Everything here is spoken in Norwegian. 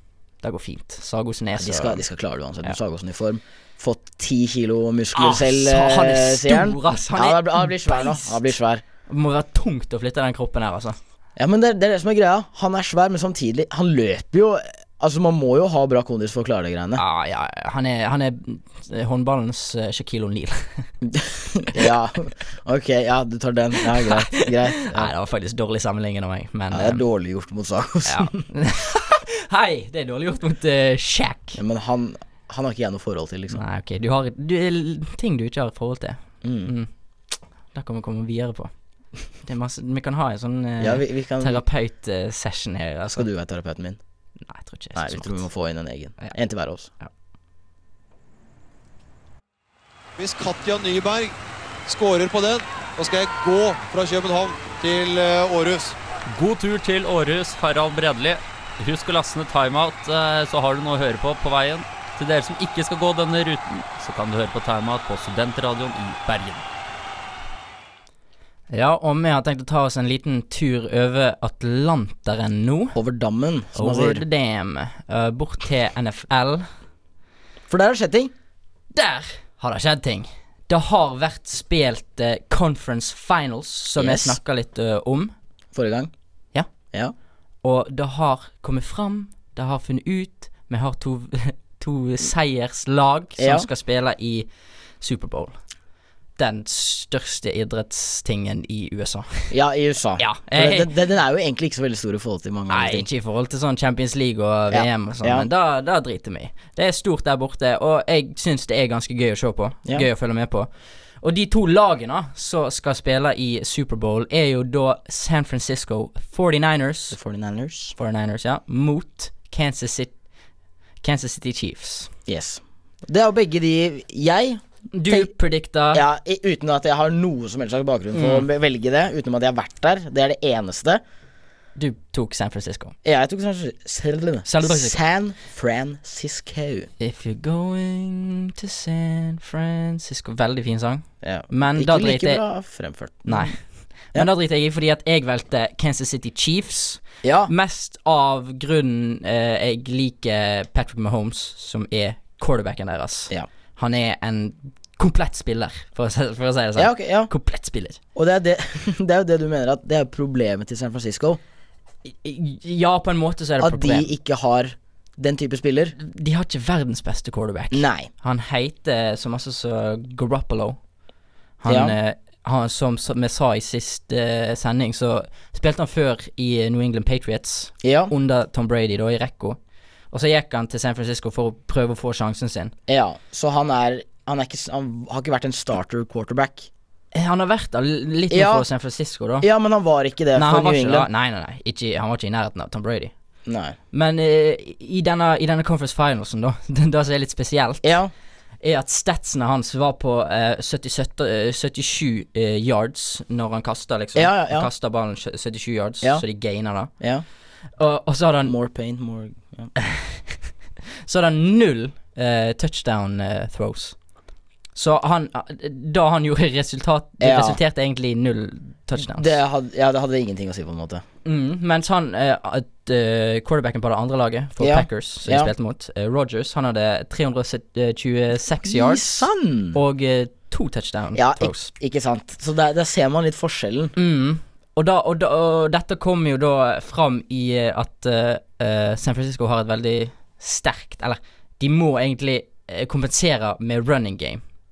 det går fint. Sagosen er så De skal, de skal klare det uansett. Ja. med Sagosen i form. Fått ti kilo muskler Ah, selv, sa- han er eh, sier han. stor, ass. Han Ja, er han blir- han blir svær nå. beist. Han blir svær. Det må være tungt å flytte den kroppen her, altså. Ja, men det, er- det er det som er greia. Han er svær, men samtidig Han løper jo Altså, man må jo ha bra kondis for å klare de greiene. Ja, Ah, ja, han er, han er mm, håndballens eh, Shaquille O'Neal. Ja, ok, ja, du tar den. Ja, greit. greit. Nei, Ja. det var faktisk dårlig sammenlignet av meg, men Ja, det er eh, dårlig gjort mot Sagosen. ja. Hei, det er dårlig gjort mot eh, Shaq. Ja. Men han, han har ikke jeg noe forhold til, liksom. Nei, ok, du har du, eh, ting du ikke har forhold til. Mm. Det kan vi komme videre på. Det er masse, vi kan ha en sånn eh, Ja, vi, vi kan terapeut-session her. Altså. Skal du være terapeuten min? Nei, jeg tror ikke jeg Nei, er vi så tror vi må smart. få inn en egen. Ja. En til hver av oss. Hvis Katja Nyberg skårer på den, så skal jeg gå fra København til eh, Århus. God tur til Århus, Harald Bredli. Husk å laste ned timeout, eh, så har du noe å høre på på veien. Til dere som ikke skal gå denne ruten, så kan du høre på timeout på Studentradioen i Bergen. Ja, og vi har tenkt å ta oss en liten tur over Atlanteren nå. Over dammen, som man Over the sier. dam. eh, bort til NFL. For der har det skjedd ting. Der har det skjedd ting. Det har vært spilt eh, conference finals, som jeg Yes. snakka litt eh, om. Forrige gang. Ja. Ja. Og det har kommet fram, det har funnet ut Vi har to, to seierslag som Ja. skal spille i Superbowl. Den største idrettstingen i USA. Ja, i USA. Ja, For eh, den, den, den er jo egentlig ikke så veldig stor i forhold til mange andre Nei, ting. ikke i forhold til sånn Champions League og Ja. VM og sånn, Ja. men da, da driter vi i. Det er stort der borte, og jeg syns det er ganske gøy å se på. Ja. Gøy å følge med på. Og de to lagene som skal spille i Superbowl, er jo da San Francisco 49ers 49ers. 49ers, ja, mot Kansas City, Kansas City Chiefs. Yes. Det er jo begge de jeg Du Tenk- predikta ja, i- Uten at jeg har noe som helst slags bakgrunn Mm. for å velge det, utenom at jeg har vært der. Det er det eneste. Du tok San Francisco. Jeg tok San San Francisco. Francisco. San Francisco. If you're going to San Francisco Veldig fin sang. Ja. Men ikke da like Mm. driter jeg- bra fremført. Nei. Men da driter jeg i, fordi at jeg valgte Kansas City Chiefs. Ja. Mest av grunnen eh, jeg liker Patrick Mahomes, som er quarterbacken deres. Ja. Han er en komplett spiller, for å si, for å si det sånn. Ja, ok, ja. Komplett spiller. Og det er, det, det er jo det du mener at det er problemet til San Francisco. I- i- Ja, på en måte så er det et At de problem. ikke har den type spiller. De har ikke verdens beste quarterback. Nei. Han heter så masse som Garoppolo. Han, Ja. eh, han som som vi sa i sist eh, sending, så spilte han før i New England Patriots, Ja. under Tom Brady, da, i rekka. Og så gikk han til San Francisco for å prøve å få sjansen sin. ja. Så han er, han er ikke s- Han har ikke vært en starter quarterback. Eh, Han har vært der l- litt nå Ja. for San Francisco, da. Ja, men han var ikke det nei, for han var New ikke, da. England. nei, nei, nei. Ikke, han var ikke i nærheten av Tom Brady. Nei. Men eh, i, denne, i denne conference finalsen, da, det som er litt spesielt, Ja. er at statsene hans var på eh, 77, eh, 77 eh, yards når han kasta, liksom. Ja, ja, ja. Han kasta ballen sj- 77 yards, Ja. så de gainer det. ja. Og, og så hadde han, More pain, more ja. så hadde han null eh, touchdown eh, throws. Så han eh, Da han gjorde resultat Det Ja. resulterte egentlig i null touchdowns. Det hadde, ja, det hadde ingenting å si, på en måte. Mm, mens han eh, at, eh, quarterbacken på det andre laget, for Ja. Packers, som de Ja. spilte mot, eh, Rogers, han hadde 326 eh, yards Sann! og eh, to touchdown Ja, ik throws. ikke sant. Så der, der ser man litt forskjellen. Mm. Og, da, og, da, og dette kommer jo da fram i eh, at eh, eh, San Francisco har et veldig sterkt Eller de må egentlig eh, kompensere med running game.